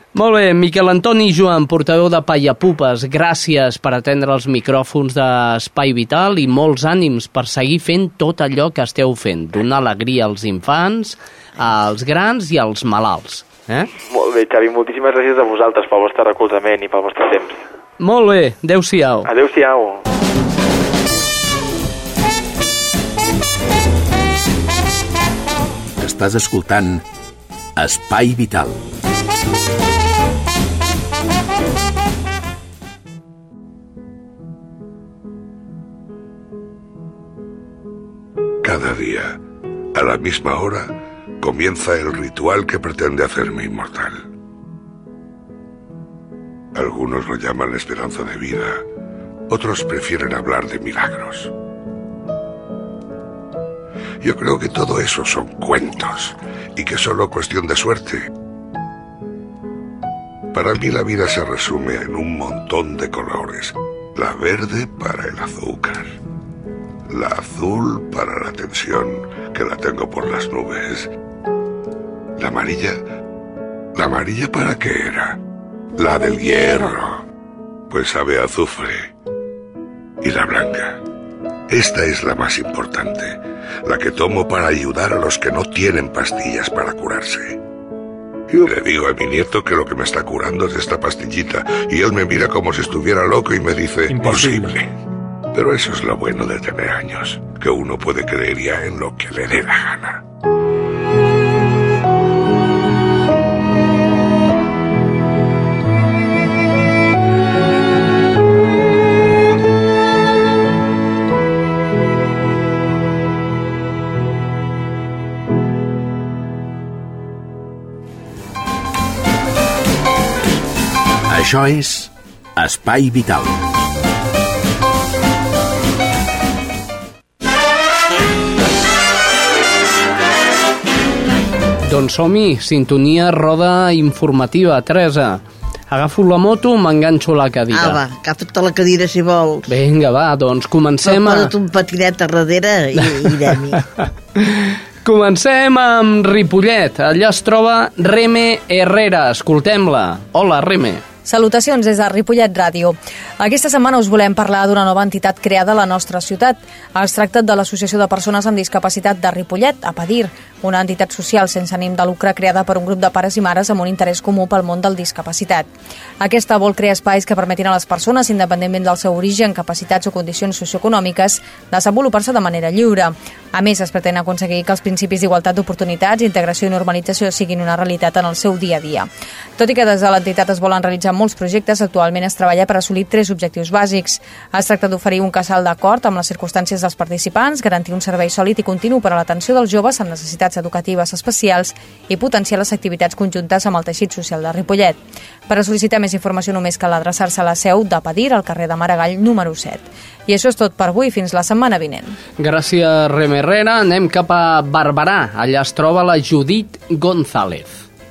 Molt bé, Miquel Antoni Joan, portaveu de Pallapupes, gràcies per atendre els micròfons d'Espai Vital i molts ànims per seguir fent tot allò que esteu fent, donar alegria als infants, als grans i als malalts. Eh? Molt bé, Xavi, moltíssimes gràcies a vosaltres pel vostre recolzament i pel vostre temps. Molt bé, adeu-siau. Adéu-siau. Estàs escoltant Espai Vital. Cada día, a la misma hora, comienza el ritual que pretende hacerme inmortal. Algunos lo llaman esperanza de vida, otros prefieren hablar de milagros. Yo creo que todo eso son cuentos y que es solo cuestión de suerte. Para mí la vida se resume en un montón de colores. La verde para el azúcar, la azul para la tensión, que la tengo por las nubes. La amarilla. ¿La amarilla para qué era? La del hierro. Pues sabe a azufre. Y la blanca. Esta es la más importante, la que tomo para ayudar a los que no tienen pastillas para curarse. Yo le digo a mi nieto que lo que me está curando es esta pastillita y él me mira como si estuviera loco y me dice imposible. Pero eso es lo bueno de tener años, que uno puede creer ya en lo que le dé la gana. Això és Espai Vital. Doncs som-hi, sintonia, roda informativa, Teresa. Agafo la moto, m'enganxo a la cadira. ah, va, agafa't la cadira si vols. Vinga, va, doncs comencem a... posa't un patinet a darrere i, i anem-hi. Comencem amb Ripollet. Allà es troba Reme Herrera. Escoltem-la. Hola, Reme. Salutacions des de Ripollet Ràdio. Aquesta setmana us volem parlar d'una nova entitat creada a la nostra ciutat. Es tracta de l'Associació de Persones amb Discapacitat de Ripollet, APADIR, una entitat social sense ànim de lucre creada per un grup de pares i mares amb un interès comú pel món del discapacitat. Aquesta vol crear espais que permetin a les persones, independentment del seu origen, capacitats o condicions socioeconòmiques, desenvolupar-se de manera lliure. A més, es pretén aconseguir que els principis d'igualtat d'oportunitats, integració i normalització siguin una realitat en el seu dia a dia. Tot i que des de l'entitat es volen realitzar molts projectes, actualment es treballa per assolir tres objectius bàsics. Es tracta d'oferir un casal d'acord amb les circumstàncies dels participants, garantir un servei sòlid i continu per a l'atenció dels joves amb necessitats educatives especials i potenciar les activitats conjuntes amb el teixit social de Ripollet. Per a sol·licitar més informació només cal adreçar-se a la seu de Padir, al carrer de Maragall, número 7. I això és tot per avui, fins la setmana vinent. Gràcies, Reme Herrera. Anem cap a Barberà. Allà es troba la Judit González.